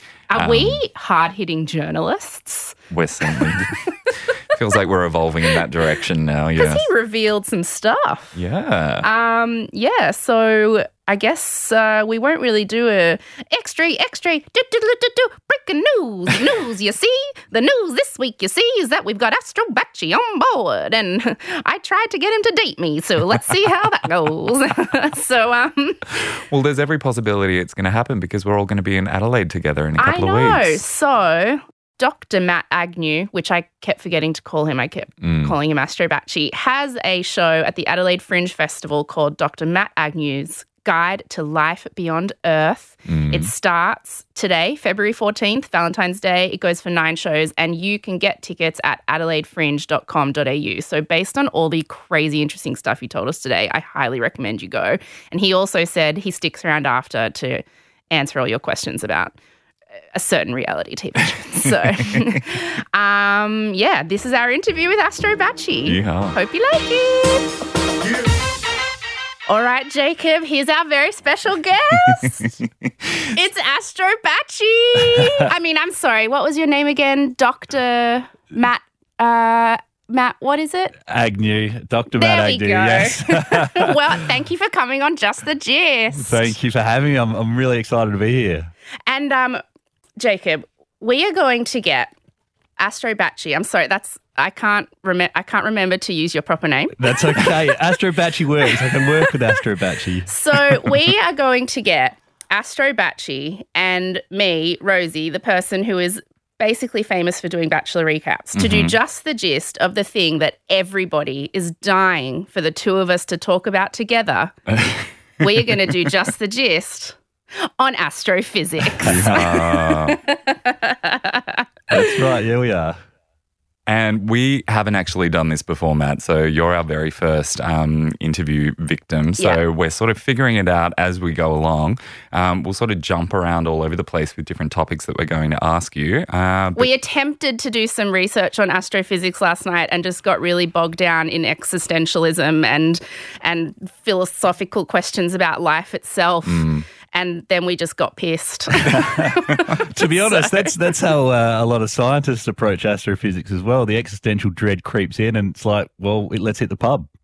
Are Um, we hard hitting journalists? We're certainly. feels like we're evolving in that direction now. Because he revealed some stuff. Yeah. Um, yeah, so I guess uh, we won't really do a extra, extra, do, do, do, do, do, breaking news. news, you see? The news this week, you see, is that we've got Astro Batchy on board. And I tried to get him to date me, so let's see how that goes. so, um, Well, there's every possibility it's going to happen because we're all going to be in Adelaide together in a couple know. of weeks. So, Dr. Matt Agnew, which I kept forgetting to call him, I kept Mm. calling him Astro Batchy, has a show at the Adelaide Fringe Festival called Dr. Matt Agnew's Guide to Life Beyond Earth. Mm. It starts today, February 14th, Valentine's Day. It goes for nine shows, and you can get tickets at adelaidefringe.com.au. So, based on all the crazy, interesting stuff he told us today, I highly recommend you go. And he also said he sticks around after to answer all your questions about a certain reality TV. So, um, yeah, this is our interview with Astro. Yeehaw. Hope you like it. All right, Jacob, here's our very special guest. it's Astro Batchy. I mean, I'm sorry, what was your name again? Dr. Matt. Uh, Matt, what is it? Agnew, Dr. There Matt we Agnew. go. Yes. well, thank you for coming on Just the Gist. Thank you for having me. I'm, I'm really excited to be here. And um, Jacob, we are going to get Astro Batchy. I'm sorry, that's I can't remember. I can't remember to use your proper name. That's okay. Astro Batchy works. I can work with Astro Batchy. So we are going to get Astro Batchy and me, Rosie, the person who is basically famous for doing Bachelor recaps, to do mm-hmm. just the gist of the thing that everybody is dying for the two of us to talk about together. we are going to do just the gist on astrophysics. That's right. Yeah, we are. And we haven't actually done this before, Matt. So you're our very first um, interview victim. So Yeah. we're sort of figuring it out as we go along. Um, we'll sort of jump around all over the place with different topics that we're going to ask you. Uh, We attempted to do some research on astrophysics last night and just got really bogged down in existentialism and and philosophical questions about life itself. And then we just got pissed. To be honest, that's that's how uh, a lot of scientists approach astrophysics as well. The existential dread creeps in, and it's like, well, let's hit the pub.